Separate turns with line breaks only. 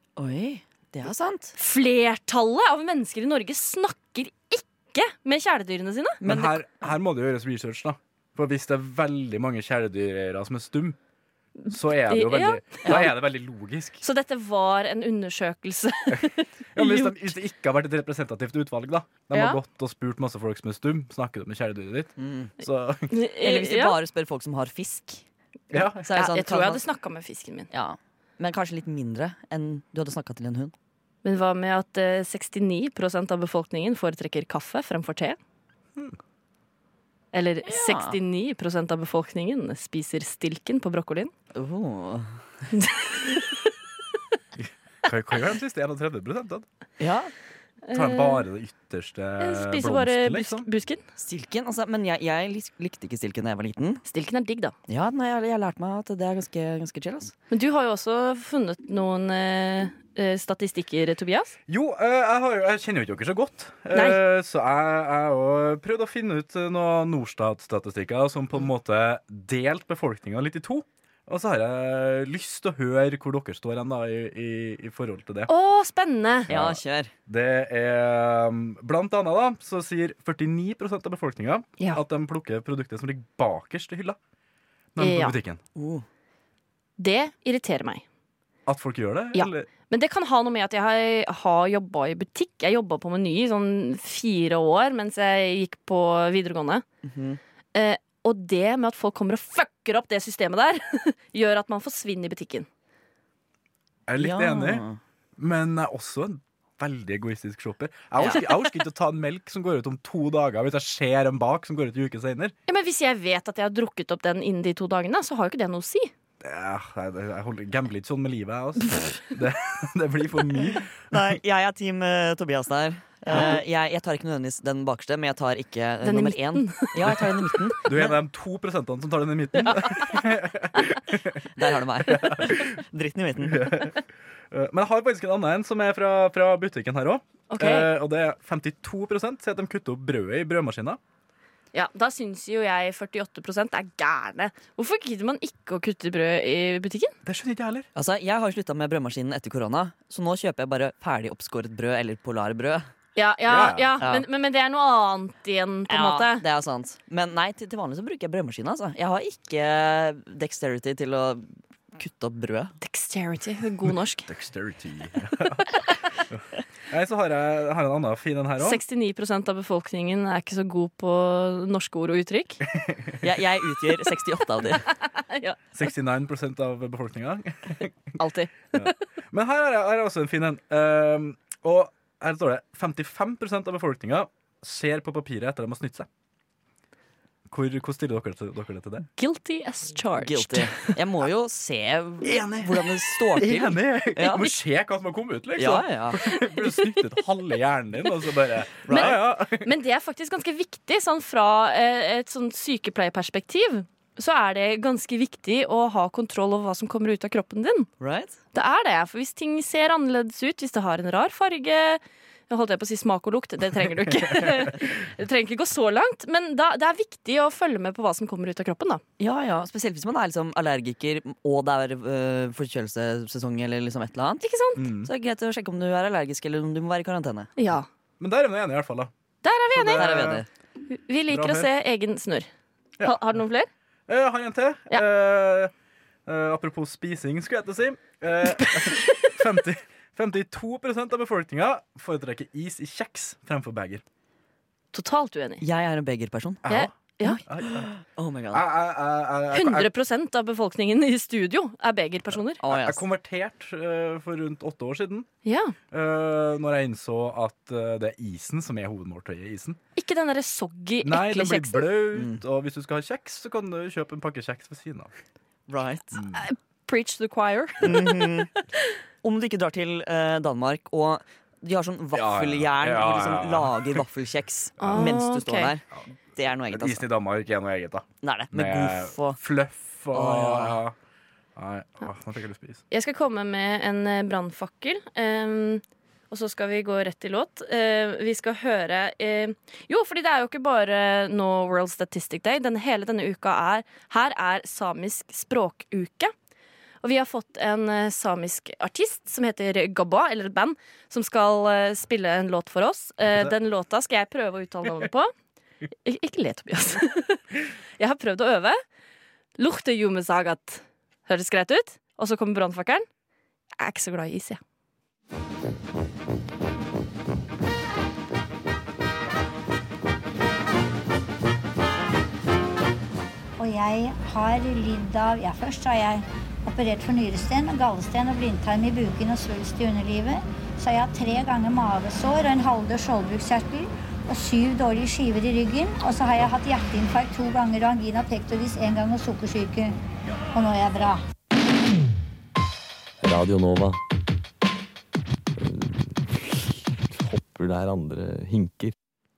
Oi, det er sant.
Flertallet av mennesker i Norge snakker ikke med kjæledyrene sine.
Men, her, her må det gjøres research, da. For hvis det er veldig mange kjæledyrere som er stum, så er det jo
Ja.
veldig, da er det veldig logisk.
Så dette var en undersøkelse.
Ja, men hvis, de, hvis det ikke har vært et representativt utvalg, da. De
Ja.
har gått og spurt masse folk som er stum, snakket om kjæledyret ditt. Så
Eller hvis du
Ja.
bare spør folk som har fisk.
ja.
Så er
ja,
det sånn,
jeg tror
kan
jeg
man-
hadde snakka med fisken min.
ja. Men kanskje litt mindre enn du hadde snakka til en hund.
Men hva med at eh, 69 av befolkningen foretrekker kaffe fremfor te? Eller 69 av befolkningen spiser stilken på brokkolien.
Oh.
Hva hva gjør de siste 31 da?
Ja,
Tar de bare det ytterste
Eh, Spiser bare
blomsten,
busk busken.
liksom?
Stilken, altså, men jeg, jeg lik- likte ikke stilken da jeg var liten.
Stilken er digg, da.
Ja, nei, jeg, jeg lærte meg at det er ganske, ganske chill. Altså.
Men du har jo også funnet noen eh, eh, statistikker, Tobias.
Jo, eh, jeg, har jo, jeg kjenner jo ikke dere så godt. Eh,
Nei.
Så jeg jeg har jo prøvd å finne ut eh, noen Norstat-statistikker som på en måte delte befolkninga litt i to. Og så har jeg lyst til å høre hvor dere står hen da, i, i, i forhold til det.
Å, spennende!
Ja, kjør.
Det er um, Blant annet da, så sier 49 av befolkninga
Ja.
at de plukker produkter som ligger bakerst i hylla. Når de er på
Ja.
butikken.
Oh.
Det irriterer meg.
At folk gjør det?
Ja.
Eller?
Men det kan ha noe med at jeg har, har jobba i butikk. Jeg jobba på Meny i sånn fire år mens jeg gikk på videregående. eh, og det med at folk kommer og fucker opp det systemet der, gjør at man forsvinner i butikken.
Jeg er litt
Ja.
enig, men jeg er også en veldig egoistisk shopper. Jeg orker, jeg orker ikke å ta en melk som går ut om to dager, hvis jeg ser en bak som går ut en uke senere.
Ja, men hvis jeg vet at jeg har drukket opp den innen de to dagene, så har jo ikke det noe å si.
Det er- Jeg, jeg holder, gambler ikke sånn med livet, jeg. Altså. Det, det blir for mye.
Nei, jeg er team eh, Tobias der. Eh, jeg, jeg tar ikke nødvendigvis den bakerste, men jeg tar ikke eh,
Den i
nummer én. Ja, jeg tar den i midten.
Du er en av de to prosentene som tar den i midten.
Der har du meg. Dritten i midten.
Eh, Men jeg har faktisk en annen en som er fra, fra butikken her òg.
Ok.
og det er 52 sier at de kutter opp brødet i brødmaskina.
Ja, Da syns jo jeg 48 er gærne. Hvorfor gidder man ikke å kutte brød i butikken?
Det skjønner ikke jeg heller.
Altså, Jeg har slutta med brødmaskinen etter korona, så nå kjøper jeg bare ferdig oppskåret brød eller polarbrød.
Ja, ja,
Ja,
ja.
ja.
Men, men, men det er noe annet igjen, på en måte.
Det er sant. Men nei, til, til vanlig så bruker jeg brødmaskinen. Altså. Jeg har ikke dexterity til å kutte opp brød.
Dexterity. God norsk.
Dexterity. Nei, så har jeg, jeg har en annen fin en her òg.
69 av befolkningen er ikke så god på norske ord og uttrykk.
Jeg, jeg utgjør 68 av de.
ja,
69 av befolkninga.
alltid.
Men her er, her er også en fin en. Ehm, og her står det 55 av befolkninga ser på papiret etter de har snytt seg. Hvor, hvor stiller dere til, dere til det?
Guilty as charged.
Guilty. Jeg må jo se hvordan det står til.
Enig!
Ja.
Du må se hva som har kommet ut,
Ja,
liksom.
ja.
Burde snyttet halve hjernen din, og så bare
Men-
ja, ja.
Men det er faktisk ganske viktig. Sånn fra eh, et sånn sykepleierperspektiv så er det ganske viktig å ha kontroll over hva som kommer ut av kroppen din.
Right?
Det er det, for hvis ting ser annerledes ut, hvis det har en rar farge jeg holdt jeg på å si smak og lukt. Det trenger du ikke. Du trenger ikke gå så langt. Men da, det er viktig å følge med på hva som kommer ut av kroppen. da.
Ja, ja, Spesielt hvis man er liksom allergiker og det er øh, forkjølelsessesong eller liksom et eller annet.
Ikke sant?
Så er det greit å sjekke om du er allergisk eller om du må være i karantene.
Mm.
Ja.
Men der er vi enige, i hvert fall. da
Der er vi enige.
Der er vi enige.
Vi liker
Bra
å se egen snurr.
Ja.
Ha, har du noen flere?
Eh, Jeg har en til.
Ja.
Eh, eh, apropos spising, skulle jeg til å si. Eh, 50, 52 av befolkninga foretrekker is i kjeks fremfor beger.
Totalt uenig.
Jeg er en begerperson.
Jeg, ja.
Jeg- jeg-
Oh my
Ah,
god.
jeg- jeg- jeg-
100 av befolkningen i studio er begerpersoner.
Å,
Jeg
Ah, yes.
konverterte eh, for rundt åtte år siden,
Ja.
eh, når jeg innså at eh, det er isen som er hovedmåltøyet i isen.
Ikke den derre soggy,
Nei,
ekle
den blir
kjeksen.
bløt,
Mm.
og hvis du skal ha kjeks, så kan du kjøpe en pakke kjeks ved siden av. Mm.
Right.
Preach to the choir.
Om du ikke drar til øh, Danmark og de har sånn vaffeljern
Ja, ja, ja,
hvor de liksom
ja, ja.
lager vaffelkjeks
Ah,
mens du står
ok.
der. Det er noe eget,
Men isen
altså.
i Danmark er noe eget, da.
Det er det. Med goof og
fluff og
Åh.
ja. Nei, åh, nå fikk jeg lyst på is.
Jeg skal komme med en eh, brannfakkel. ehm, og så skal vi gå rett til låt. Eh, vi skal høre eh, Jo, fordi det er jo ikke bare nå World Statistic Day. Den, hele denne uka er Her er samisk språkuke. Og vi har fått en eh, samisk artist som heter Gabba, eller et band, som skal eh, spille en låt for oss. Eh, den låta skal jeg prøve å uttale navnet på. Ik ikke le, Tobias. jeg har prøvd å øve. Lukte jumesagat. Høres greit ut? Og så kommer brannfakkelen. Jeg er ikke så glad i is, jeg.
Og jeg har lidd av Ja, først har jeg operert for nyresten, gallesten og blindtarm i buken og svulst i underlivet. Så har jeg hatt tre ganger mavesår og en halvdød skjoldbruskkjertel. Og syv dårlige skiver i ryggen. Og så har jeg hatt hjerteinfarkt to ganger og angina pectoris én gang og sukkersyke. Og nå er jeg bra.
Radio Nova. Hopper der andre hinker.